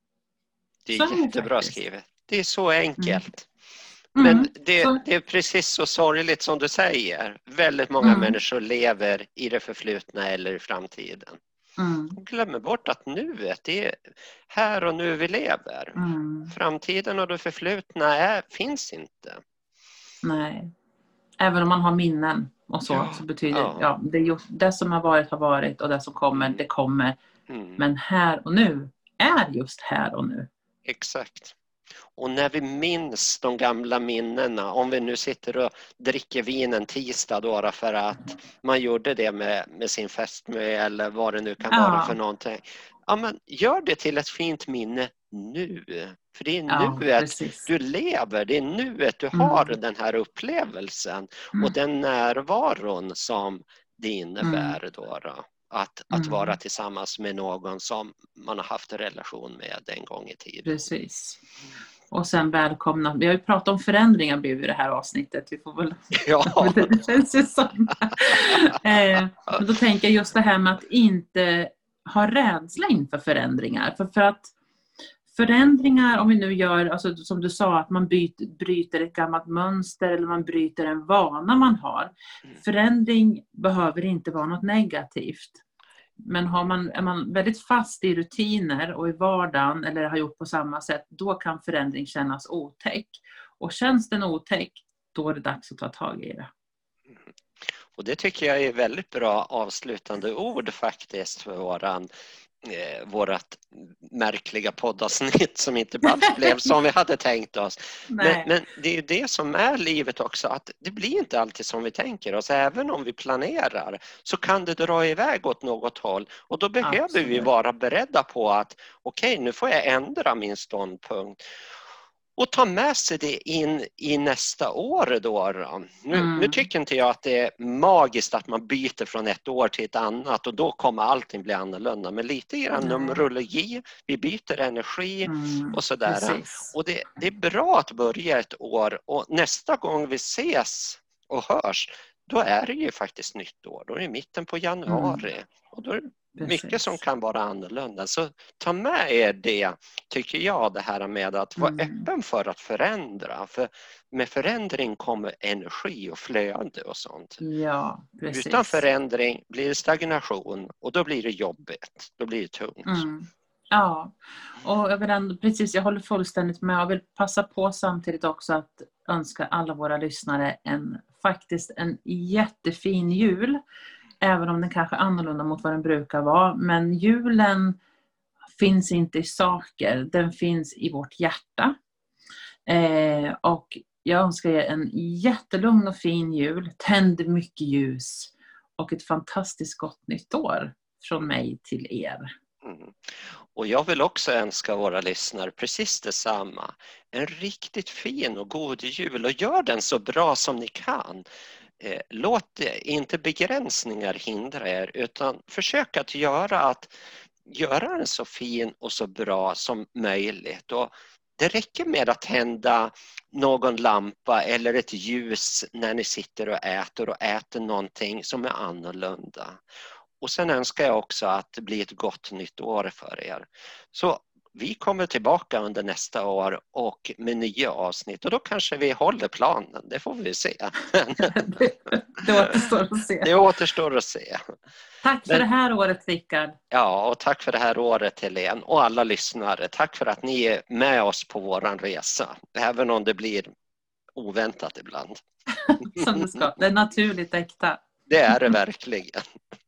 Det är så jättebra skrivet. Det är så enkelt. Mm. Men mm. det, det, är precis så sorgligt som du säger. Väldigt många mm. människor lever i det förflutna eller i framtiden. Mm. Och glömmer bort att nuet, är här och nu vi lever. Mm. Framtiden och det förflutna är, finns inte. Nej. Även om man har minnen och så, Ja, så betyder ja. ja, det, är ju, det som har varit har varit och det som kommer, det kommer. Mm. Men här och nu är just här och nu. Exakt. Och när vi minns de gamla minnena, om vi nu sitter och dricker vin en tisdag då för att man gjorde det med, med sin fästmö eller vad det nu kan Ja. vara för någonting. Ja, men gör det till ett fint minne nu. För det är Ja, nuet precis. du lever, det är nuet du Mm. har den här upplevelsen Mm. och den närvaron som det innebär då. då att, att Mm. vara tillsammans med någon som man har haft en relation med en gång i tiden. Precis. Och sen välkomna. Vi har ju pratat om förändringar i det här avsnittet. Vi får väl Ja, det känns ju som. eh, men då tänker jag just det här med att inte ha rädsla inför förändringar. För, för att förändringar, om vi nu gör, alltså, som du sa, att man byter, bryter ett gammalt mönster eller man bryter en vana man har. Mm. Förändring behöver inte vara något negativt. Men har man, är man väldigt fast i rutiner och i vardagen eller har gjort på samma sätt, då kan förändring kännas otäck. Och känns den otäck, då är det dags att ta tag i det. och det tycker jag är väldigt bra avslutande ord faktiskt för våran eh, vårat märkliga poddavsnitt som inte alls blev som vi hade tänkt oss. Men, men det är ju det som är livet också, att det blir inte alltid som vi tänker oss. Även om vi planerar så kan det dra iväg åt något håll och då behöver vi Absolut. vara beredda på att okej, nu får jag ändra min ståndpunkt och ta med sig det in i nästa år. Då. Nu, Mm. nu tycker inte jag att det är magiskt att man byter från ett år till ett annat och då kommer allting bli annorlunda. Men lite grann Nej. numerologi, vi byter energi Mm, och sådär. precis. Och det, det är bra att börja ett år och nästa gång vi ses och hörs då är det ju faktiskt nytt år. Då är det mitten på januari. Och då det mycket Precis. som kan vara annorlunda. Så ta med er det, tycker jag, det här med att vara Mm. öppen för att förändra. För med förändring kommer energi och flöde och sånt. Ja, precis. Utan förändring blir det stagnation och då blir det jobbigt. Då blir det tungt. Mm. Ja, och jag ändå, precis, jag håller fullständigt med. Jag vill passa på samtidigt också att önska alla våra lyssnare en faktiskt en jättefin jul. Även om den kanske är annorlunda mot vad den brukar vara. Men julen finns inte i saker, den finns i vårt hjärta. Eh, och jag önskar er en jättelugn och fin jul. Tänd mycket ljus och ett fantastiskt gott nytt år från mig till er. Mm. Och jag vill också önska våra lyssnare precis detsamma. En riktigt fin och god jul och gör den så bra som ni kan. Eh, låt inte begränsningar hindra er utan försök att göra, att göra den så fin och så bra som möjligt. Och det räcker med att tända någon lampa eller ett ljus när ni sitter och äter och äter någonting som är annorlunda. Och sen önskar jag också att det blir ett gott nytt år för er. Så vi kommer tillbaka under nästa år och med nya avsnitt och då kanske vi håller planen, det får vi se. det, det återstår att se. Det återstår att se. Tack för Men- det här året Rickard. Ja, och tack för det här året Helene och alla lyssnare. Tack för att ni är med oss på våran resa, även om det blir oväntat ibland. Som det ska. Det är naturligt äkta. Det är det verkligen.